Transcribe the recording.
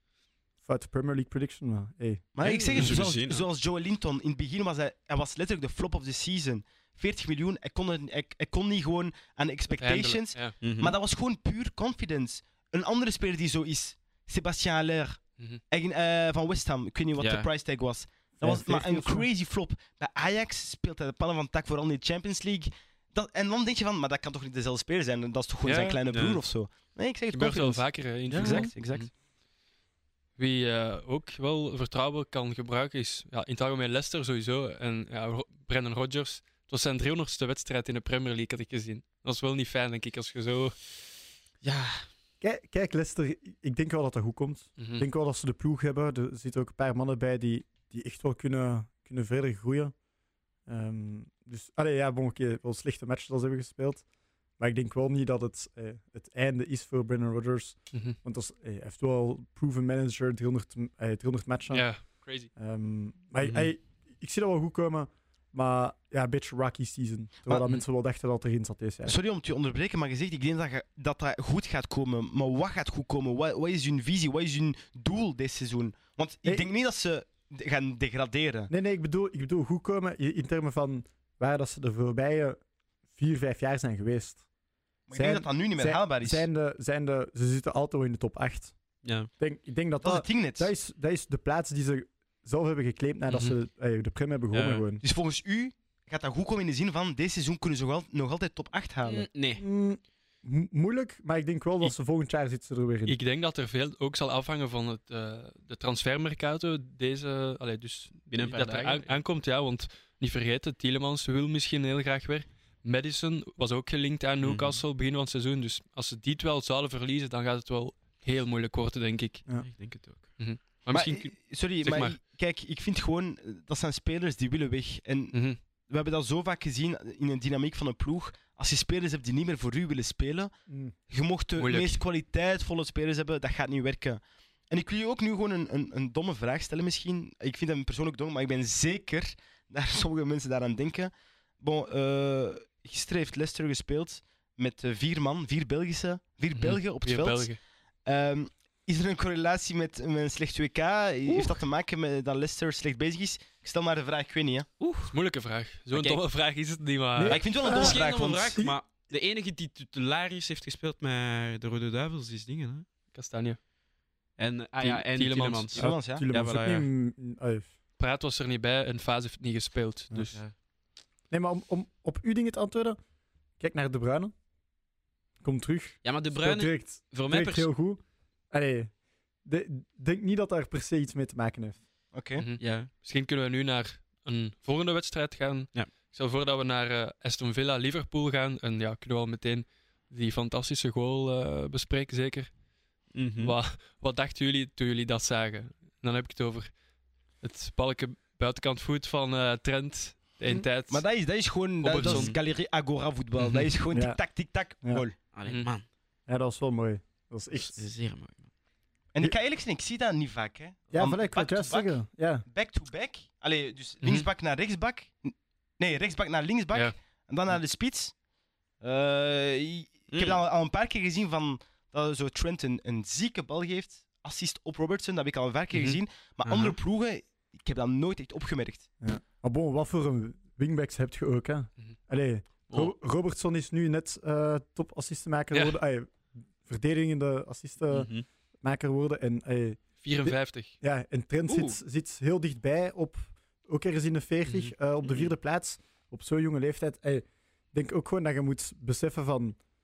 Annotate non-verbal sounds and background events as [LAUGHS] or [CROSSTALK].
Foute Premier League prediction, maar hey. Maar Ja, ik zeg dat het, is zoals, gezien, hè. zoals Joe Linton. In het begin was hij, hij was letterlijk de flop of the season. 40 miljoen, hij kon, het- hij, hij kon niet gewoon aan de expectations. Ja. Mhm. Maar dat was gewoon puur confidence. Een andere speler die zo is, Sébastien Haller Mhm. eigen- eh, van West Ham. Ik weet niet wat Ja. de price tag was. Dat was maar een crazy flop. Bij Ajax speelt hij de pannen van tak, vooral in de Champions League. Dat, en dan denk je van, maar dat kan toch niet dezelfde speler zijn? Dat is toch gewoon Ja, zijn kleine ja. broer of zo? Nee, ik zeg het gebeurt wel confidence. vaker hè, in voetbal. Exact, exact. Mhm. Wie eh, ook wel vertrouwen kan gebruiken is ja, in het algemeen Leicester sowieso. En ja, Ro- Brendan Rodgers. Het was zijn 300ste wedstrijd in de Premier League, had ik gezien. Dat is wel niet fijn, denk ik, als je zo... Ja, Kijk, kijk, Leicester, ik denk wel dat dat goed komt. Mhm. Ik denk wel dat ze de ploeg hebben. Er zitten ook een paar mannen bij die, die echt wel kunnen, kunnen verder groeien. Ehm, dus, allee, ja, bon, oké, wel slechte matches als ze hebben gespeeld. Maar ik denk wel niet dat het eh, het einde is voor Brendan Rodgers. Mhm. Want dat is, eh, hij heeft wel proven manager, 300, m- eh, 300 matchen. Ja, crazy. Ehm, maar hij- Mhm. hij- ik zie dat wel goed komen. Maar ja, een beetje rocky season. Terwijl Maar- dat mensen wel dachten dat het erin zat deze jaar. Sorry om het te onderbreken, maar je zegt, ik denk dat, je- dat dat goed gaat komen. Maar wat gaat goed komen? Wat, wat is hun visie? Wat is hun doel dit seizoen? Want ik Nee. denk niet dat ze de- gaan degraderen. Nee, nee, ik bedoel, ik bedoel goed komen i- in termen van waar dat ze de voorbije vier, vijf jaar zijn geweest. Maar ik Zijn- denk dat dat nu niet meer zijn- haalbaar is. Zijn de, zijn de, ze zitten altijd wel in de top 8. ja. Ik denk, ik denk dat dat is dat, het ding net. dat, is, dat is de plaats die ze zelf hebben geclaimd nadat Mhm. ze eh, de prim hebben gewonnen. Ja. Gewoon. Dus volgens u gaat dat goed komen in de zin van, dit seizoen kunnen ze wel- nog altijd top 8 halen. Mm, Nee. Mm, mo- moeilijk, maar ik denk wel dat Ik- ze volgend jaar zitten ze er weer in. Ik denk dat er veel ook zal afhangen van het, eh, de transfermercato. Deze, allee, dus Binnen een paar dat er dagen. aan- aankomt, ja. Want niet vergeten, Tielemans wil misschien heel graag weer. Madison was ook gelinkt aan Newcastle begin van het seizoen. Dus als ze die het wel zouden verliezen, dan gaat het wel heel moeilijk worden, denk ik. Ja. Ik denk het ook. Maar Maar, misschien... kun- eh, sorry, zeg maar, maar. ik- kijk, ik vind gewoon, eh, dat zijn spelers die willen weg. En Mhm. we hebben dat zo vaak gezien in een dynamiek van een ploeg. Als je spelers hebt die niet meer voor u willen spelen, Mm. Je mocht de Moeilijk. meest kwaliteitvolle spelers hebben, dat gaat niet werken. En ik wil je ook nu gewoon een, een, een domme vraag stellen misschien. Ik vind hem persoonlijk dom, maar ik ben zeker [LAUGHS] dat sommige mensen daaraan denken. Bon, eh, gisteren heeft Leicester gespeeld met eh, vier man, vier Belgische, vier Mhm. Belgen op het Weer veld. België. Ehm, is er een correlatie met, met een slecht WK? Heeft dat te maken met dat Leicester slecht bezig is? Ik stel maar de vraag, ik weet niet. Hè. Moeilijke vraag. Zo'n Oké. domme vraag is het niet, maar... Nee. Maar ik vind het wel een Dat Ah, domme is geen vraag, domme want- vraag, maar de enige die titularis heeft gespeeld met de Rode Duivels is dingen, hè. Kastanje. En, ah Tiel- ja, en Tielemans. Tielemans. Ja, Tielemans, ja. Tielemans Ja, voilà, ook ja. niet, mm, eh, Praat was er niet bij en Fase heeft niet gespeeld. Ja. Dus Ja. Nee, maar om, om op uw dingen te antwoorden, kijk naar De Bruyne. Kom terug. Ja, maar De Speelt Bruyne, direct, voor mij direct persoonlijk... heel goed. Allee, de, denk niet dat daar per se iets mee te maken heeft. Oké. Mhm. Ja. misschien kunnen we nu naar een volgende wedstrijd gaan. Ja. Ik stel voor dat we naar eh, Aston Villa Liverpool gaan. En ja, kunnen we al meteen die fantastische goal eh, bespreken, zeker. Mhm. Wat, wat dachten jullie toen jullie dat zagen? Dan heb ik het over het balken buitenkant voet van eh, Trent Mhm. in Hm, tijd. Maar dat is, dat is gewoon dat, dat is Robertson. Galerie Agora voetbal. Dat is gewoon Ja. tik-tak, tik-tak, Ja. goal. Allee, Mhm. man. Ja, dat was wel mooi. Dat was Echt. echt... Zeer mooi. En ik kan eerlijk zeggen, ik zie dat niet vaak. Hè. Ja, Van voilà, ik wou het back juist to back. zeggen. Mhm. Ja. back to back. Allee, dus linksbak naar rechtsbak. Nee, rechtsbak naar linksbak. Ja. En dan naar de spits. Eh, ik Mm. heb Mhm. dat al, al een paar keer gezien van dat zo Trent een, een zieke bal geeft. Assist op Robertson, dat heb ik al een paar keer Mhm. gezien. Maar Aha. andere ploegen, ik heb dat nooit echt opgemerkt. Maar bon, wat voor een wingbacks heb je ook, hè? Allee, Ro- Mhm. Oh. Robertson is nu net eh topassistenmaker Ja. geworden. Ay, verdedigende assistenmaker Mhm. worden. En, ay, 54. ja, en Trent Oeh. zit, zit heel dichtbij, op, ook ergens in de 40, Mhm. eh, op de Mhm. vierde plaats. Op zo'n jonge leeftijd. Ay, Ik denk ook gewoon dat je moet beseffen van...